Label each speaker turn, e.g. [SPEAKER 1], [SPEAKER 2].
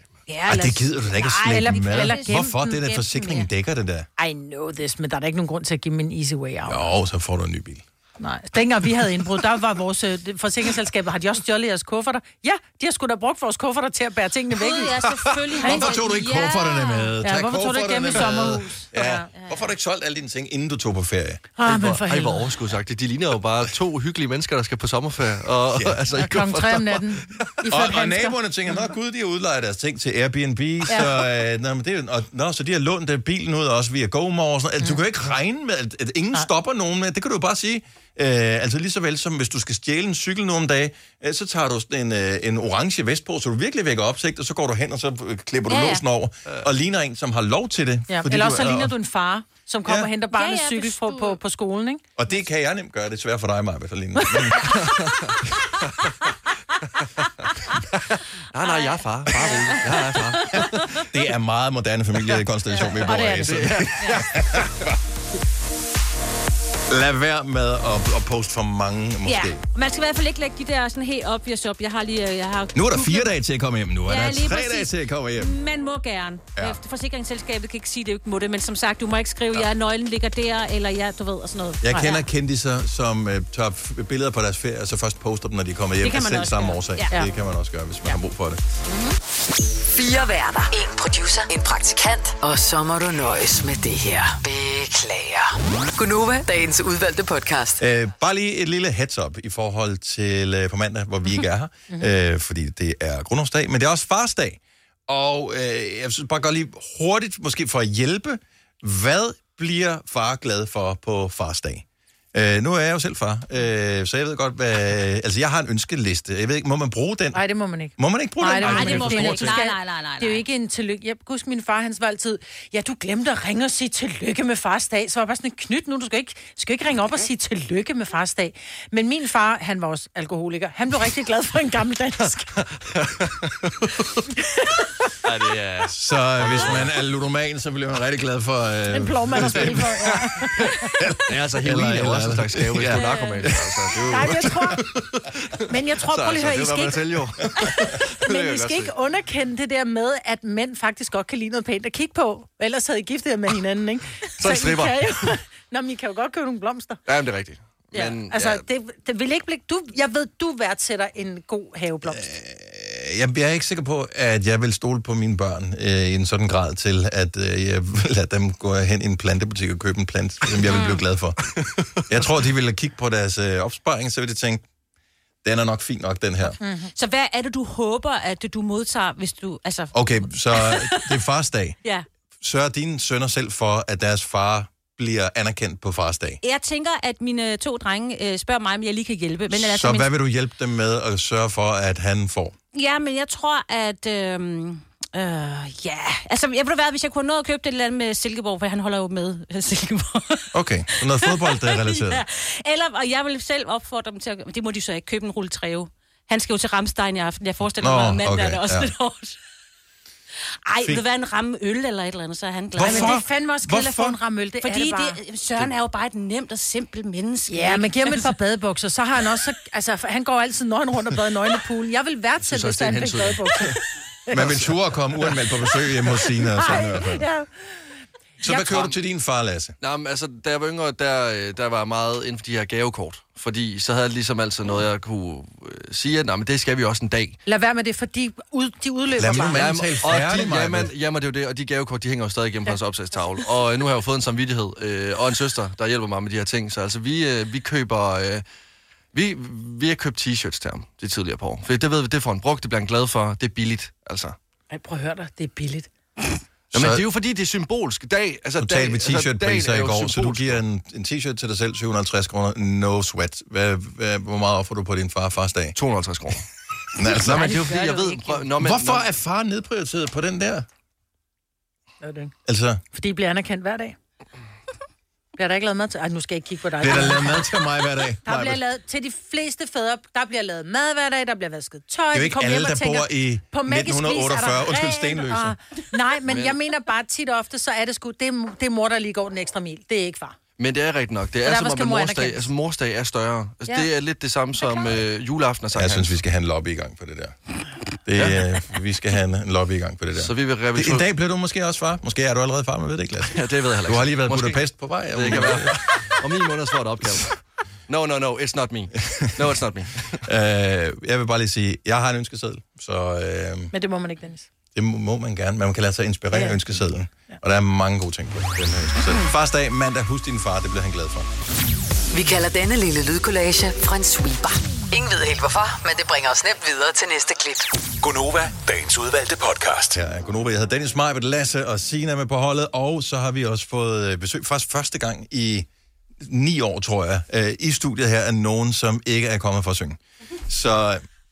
[SPEAKER 1] Ja,
[SPEAKER 2] Ej, det gider du da ikke at slække med. Hvorfor det der forsikring dækker det der?
[SPEAKER 1] I know this, men der er da ikke nogen grund til at give dem en easy way out.
[SPEAKER 2] Jo, så får du en ny bil.
[SPEAKER 1] Nej. Dengang vi havde indbrud, der var vores øh, forsikringsselskaber, har de også stjålet jeres kufferter? Ja, de har sgu da brugt vores kufferter til at bære tingene væk.
[SPEAKER 3] Gud, ja, selvfølgelig.
[SPEAKER 2] Hvorfor tog du ikke
[SPEAKER 1] Ja.
[SPEAKER 2] kufferterne med?
[SPEAKER 1] Ja,
[SPEAKER 2] Tag
[SPEAKER 1] hvorfor tog du ikke dem i
[SPEAKER 2] kufferterne med.
[SPEAKER 1] sommerhus?
[SPEAKER 2] Ja. Hvorfor har du ikke solgt alle dine ting, inden du tog på ferie?
[SPEAKER 1] Ah, men for
[SPEAKER 4] Ej, hvor
[SPEAKER 1] helvede.
[SPEAKER 4] overskudsagtigt. De ligner jo bare to hyggelige mennesker, der skal på sommerferie. Og, ja. altså,
[SPEAKER 1] Ja, klokken tre om natten. I
[SPEAKER 2] Og,
[SPEAKER 1] og,
[SPEAKER 2] og naboerne tænker, nå gud, de har udlejet deres ting til Airbnb,
[SPEAKER 1] Ja.
[SPEAKER 2] så, øh, nå, men det, er jo- og, nå, så de har lånt øh, bilen ud også via GoMore. og sådan noget. Altså, Du kan jo ikke regne med, at, at ingen stopper nogen med. Det kan du jo bare sige. Øh, altså lige så vel som, hvis du skal stjæle en cykel nogle dage, øh, så tager du sådan en, øh, en orange vest på, så du virkelig vækker opsigt, og så går du hen, og så øh, klipper du
[SPEAKER 1] Ja,
[SPEAKER 2] ja,
[SPEAKER 1] ja.
[SPEAKER 2] låsen over, og ligner en, som har lov til det.
[SPEAKER 1] Ja,
[SPEAKER 2] fordi
[SPEAKER 1] eller også så
[SPEAKER 2] er-
[SPEAKER 1] ligner du en far, som kommer ja. og henter barnets ja, ja, cykel på, på, på skolen, ikke?
[SPEAKER 2] Og det kan jeg nemt gøre, det er svært for dig, Maja, så ligner. Men,
[SPEAKER 4] Nej, nej, jeg er far. Far ved. det. Jeg er far.
[SPEAKER 2] det er meget moderne familiekonstellation, vi bor
[SPEAKER 4] Og det er
[SPEAKER 2] i.
[SPEAKER 4] det.
[SPEAKER 2] Så.
[SPEAKER 4] Ja.
[SPEAKER 2] Lad være med at, at poste for mange, måske.
[SPEAKER 3] Ja, og man skal i hvert fald ikke lægge de der sådan helt obvious op. Jeg har lige... øh, Jeg har
[SPEAKER 2] Nu er der fire dage til at komme hjem. Nu er
[SPEAKER 3] Ja,
[SPEAKER 2] der
[SPEAKER 3] lige
[SPEAKER 2] tre
[SPEAKER 3] præcis.
[SPEAKER 2] dage til at komme hjem.
[SPEAKER 3] Man må gerne.
[SPEAKER 2] Ja.
[SPEAKER 3] Ja. Forsikringsselskabet kan ikke sige, at det ikke må det, men som sagt, du må ikke skrive, ja. ja, nøglen ligger der, eller ja, du ved, og sådan noget.
[SPEAKER 2] Jeg
[SPEAKER 3] Nej.
[SPEAKER 2] kender kendiser, som uh, tager f- billeder på deres ferie, og så først poster dem, når de kommer hjem
[SPEAKER 3] Det kan
[SPEAKER 2] af
[SPEAKER 3] man
[SPEAKER 2] selv
[SPEAKER 3] også
[SPEAKER 2] samme
[SPEAKER 3] gøre.
[SPEAKER 2] årsag.
[SPEAKER 3] Ja.
[SPEAKER 2] Det kan man også gøre, hvis man har brug for det.
[SPEAKER 5] Fire værter. En producer. En praktikant. Og så må du nøjes med det her. Beklager. Gunova, dagens udvalgte podcast.
[SPEAKER 2] Øh, bare lige et lille heads up i forhold til øh, på mandag, hvor vi ikke er her, øh, fordi det er grundlovsdag, men det er også farsdag. Og øh, jeg synes bare godt lige hurtigt, måske for at hjælpe, hvad bliver far glad for på farsdag? Øh, nu er jeg jo selv far, øh, så jeg ved godt, hvad... Altså, jeg har en ønskeliste. Jeg ved ikke, må man bruge den?
[SPEAKER 1] Nej, det må man ikke.
[SPEAKER 2] Må man ikke bruge den?
[SPEAKER 1] Nej, det må
[SPEAKER 2] for
[SPEAKER 1] man
[SPEAKER 2] stor
[SPEAKER 1] ikke.
[SPEAKER 2] til.
[SPEAKER 1] nej, nej, nej. Det er jo ikke en tillykke. Jeg husker, min far, han var altid, ja, du glemte at ringe og sige tillykke med fars dag. Så var jeg bare sådan, knyt nu, du skal ikke, skal ikke ringe op og sige tillykke med fars dag. Men min far, han var også alkoholiker. Han blev rigtig glad for en gammel dansk.
[SPEAKER 4] Ja, det er...
[SPEAKER 2] Så øh, hvis man er ludoman, så bliver man rigtig glad for... Øh,
[SPEAKER 1] En plovmand at spille for. Ja.
[SPEAKER 4] Ja, altså, heroin er jo også en slags gave, hvis du er narkoman. Altså, det er jo...
[SPEAKER 1] Nej, men jeg tror... Men jeg tror,
[SPEAKER 4] Så
[SPEAKER 1] prøv lige at høre, I skal ikke,
[SPEAKER 4] jo.
[SPEAKER 1] men I skal ikke underkende det der med, at mænd faktisk godt kan lide noget pænt at kigge på. Ellers havde I giftet jer med hinanden, ikke?
[SPEAKER 4] Så en
[SPEAKER 1] I
[SPEAKER 4] stripper.
[SPEAKER 1] kan jo... Nå, men I kan jo godt købe nogle blomster.
[SPEAKER 4] Ja, men det er rigtigt.
[SPEAKER 1] Ja,
[SPEAKER 4] Men,
[SPEAKER 1] altså, det, det vil ikke blive... Du, jeg ved, du værdsætter en god haveblomst.
[SPEAKER 2] Øh, Jeg, jeg er ikke sikker på, at jeg vil stole på mine børn øh, i en sådan grad til, at øh, jeg vil lade dem gå hen i en plantebutik og købe en plant, som jeg vil blive glad for. Jeg tror, de ville kigge på deres øh, opsparing, så ville de tænke, den er nok fin nok, den her.
[SPEAKER 3] Mm-hmm. Så hvad er det, du håber, at du modtager, hvis du... Altså,
[SPEAKER 2] Okay, så det er fars dag.
[SPEAKER 3] ja.
[SPEAKER 2] Sørg dine sønner selv for, at deres far bliver anerkendt på fars dag.
[SPEAKER 3] Jeg tænker, at mine to drenge øh, spørger mig, om jeg lige kan hjælpe. Men altså,
[SPEAKER 2] Så
[SPEAKER 3] min-
[SPEAKER 2] hvad vil du hjælpe dem med at sørge for, at han får?
[SPEAKER 3] Ja, men jeg tror, at... Øh, Øh, ja. Altså, jeg ville være, hvis jeg kunne nå at købe det eller andet med Silkeborg, for han holder jo med øh, Silkeborg.
[SPEAKER 2] Okay, så noget fodbold, der er relateret.
[SPEAKER 3] ja. Eller, og jeg vil selv opfordre dem til at... Det må de så ikke købe en rulle træve. Han skal jo til Ramstein i aften. Jeg forestiller
[SPEAKER 2] Nå,
[SPEAKER 3] mig, at mandag
[SPEAKER 2] okay,
[SPEAKER 3] er det også
[SPEAKER 2] ja.
[SPEAKER 3] ja. lidt hårdt. Ej,
[SPEAKER 2] Fint.
[SPEAKER 3] vil det være en ramme øl eller et eller andet, så er han glad.
[SPEAKER 1] Hvorfor? Ej, men det er fandme også kedeligt at få en ramme øl, det er
[SPEAKER 3] Fordi
[SPEAKER 1] det bare.
[SPEAKER 3] Det, Søren er jo bare et nemt og simpelt menneske.
[SPEAKER 1] Ja,
[SPEAKER 3] ikke?
[SPEAKER 1] men giv ham et par badebukser, så har han også... så- Altså, for han går altid nøgen rundt og bader nøgen i poolen. Jeg vil
[SPEAKER 2] synes
[SPEAKER 1] værdsætte, hvis
[SPEAKER 2] også, det er
[SPEAKER 1] han
[SPEAKER 2] en hensyn.
[SPEAKER 1] fik badebukser.
[SPEAKER 2] Man vil turde at komme uanmeldt på besøg hjemme hos Sina og sådan i hvert fald.
[SPEAKER 1] ja.
[SPEAKER 2] Så hvad kører du til din far, Lasse?
[SPEAKER 4] Nej, men altså, da jeg var yngre, der, øh, der var jeg meget inden for de her gavekort. Fordi så havde jeg ligesom altid noget, jeg kunne øh, sige, at "Nå, men det skal vi også en dag.
[SPEAKER 1] Lad være med det, fordi ud, de udløber bare.
[SPEAKER 4] Jamen, og de, jamen, jamen, det er jo det, og de gavekort, de hænger jo stadig gennem på hans opslagstavle. Og øh, nu har jeg jo fået en samvittighed, øh, og en søster, der hjælper mig med de her ting. Så altså, vi, øh, vi køber... Øh, vi, vi har købt t-shirts til ham de tidligere på år. For det ved vi, det får han brugt, det bliver han glad for, det er billigt, altså.
[SPEAKER 1] Ej, prøv at høre dig, det er billigt.
[SPEAKER 4] Jamen, det er jo fordi, det er symbolsk. Dag, altså,
[SPEAKER 2] Du
[SPEAKER 4] dag,
[SPEAKER 2] talte med
[SPEAKER 4] dagen
[SPEAKER 2] t-shirt-priser
[SPEAKER 4] er
[SPEAKER 2] i
[SPEAKER 4] jo
[SPEAKER 2] går, så du
[SPEAKER 4] symbolsk.
[SPEAKER 2] giver en, en t-shirt til dig selv, 750 kroner, no sweat. Hvad, hvad, hvor meget offer du på din far fars dag?
[SPEAKER 4] 250 kroner.
[SPEAKER 2] Nå, altså,
[SPEAKER 4] Nå, men det er jo fordi, jeg ved... Prøv, når man,
[SPEAKER 2] Hvorfor
[SPEAKER 4] når,
[SPEAKER 2] er far nedprioriteret på den der?
[SPEAKER 1] Gør det ikke.
[SPEAKER 2] Altså,
[SPEAKER 1] Fordi I bliver anerkendt hver dag. Bliver der ikke lavet mad til? Ej, nu skal jeg ikke kigge på dig.
[SPEAKER 2] bliver der lavet mad til mig hver dag?
[SPEAKER 1] Der bliver
[SPEAKER 2] Maja?
[SPEAKER 1] lavet, til de fleste fædre, der bliver lavet mad hver dag, der bliver vasket tøj.
[SPEAKER 2] Det er jo
[SPEAKER 1] de
[SPEAKER 2] ikke
[SPEAKER 1] kommer
[SPEAKER 2] alle,
[SPEAKER 1] hjem og
[SPEAKER 2] der bor i
[SPEAKER 1] på Mækkes Vis er der
[SPEAKER 2] 1948. Undskyld,
[SPEAKER 1] rent,
[SPEAKER 2] Stenløse.
[SPEAKER 1] og- Nej, men,
[SPEAKER 4] Men-
[SPEAKER 1] jeg mener bare tit og ofte, så er det sgu, det er, det er mor, der lige går den ekstra mil. Det er ikke far.
[SPEAKER 4] men det er rigtigt nok. Det
[SPEAKER 1] Og
[SPEAKER 4] er
[SPEAKER 1] derfor
[SPEAKER 4] som om,
[SPEAKER 1] skal
[SPEAKER 4] at
[SPEAKER 1] mor
[SPEAKER 4] morsdag,
[SPEAKER 1] anerkendes.
[SPEAKER 4] altså, morsdag er større. Altså,
[SPEAKER 1] Ja.
[SPEAKER 4] Det er lidt det samme som øh, juleaften og Sankt
[SPEAKER 2] Jeg synes,
[SPEAKER 4] Hans.
[SPEAKER 2] vi skal have en lobby i gang på det der. Det,
[SPEAKER 4] Ja.
[SPEAKER 2] øh, vi skal have en, en lobby i gang på det der.
[SPEAKER 4] Så vi vil
[SPEAKER 2] Det- En dag bliver du måske også far. Måske er du allerede far, man ved det ikke, Lasse.
[SPEAKER 4] Ja, det ved jeg heller ikke.
[SPEAKER 2] Du har lige været i
[SPEAKER 4] Måske.
[SPEAKER 2] Budapest på vej.
[SPEAKER 4] Det kan være. Om ni måneder får du opgave. No, no, no, it's not me. No, it's not me.
[SPEAKER 2] øh, jeg vil bare lige sige, jeg har en ønskeseddel, så øh,
[SPEAKER 1] Men det må man ikke, Dennis.
[SPEAKER 2] det må- må man gerne. Man kan lade sig inspirere af
[SPEAKER 1] Ja. Mm.
[SPEAKER 2] ønskesedlen. Og der er mange gode ting på den her ønskeseddel. Fars dag, mandag, husk din far, det bliver han glad for.
[SPEAKER 5] Vi kalder denne lille lydkollage Frans sweeper. Ingen ved helt hvorfor, men det bringer os nemt videre til næste klip.
[SPEAKER 6] Gunova, dagens udvalgte podcast.
[SPEAKER 2] Her er Gunova. Jeg havde Dennis Majbet, Lasse og Sina med på holdet, og så har vi også fået øh, besøg faktisk første gang i ni år, tror jeg, øh, i studiet her af nogen, som ikke er kommet for at synge. Så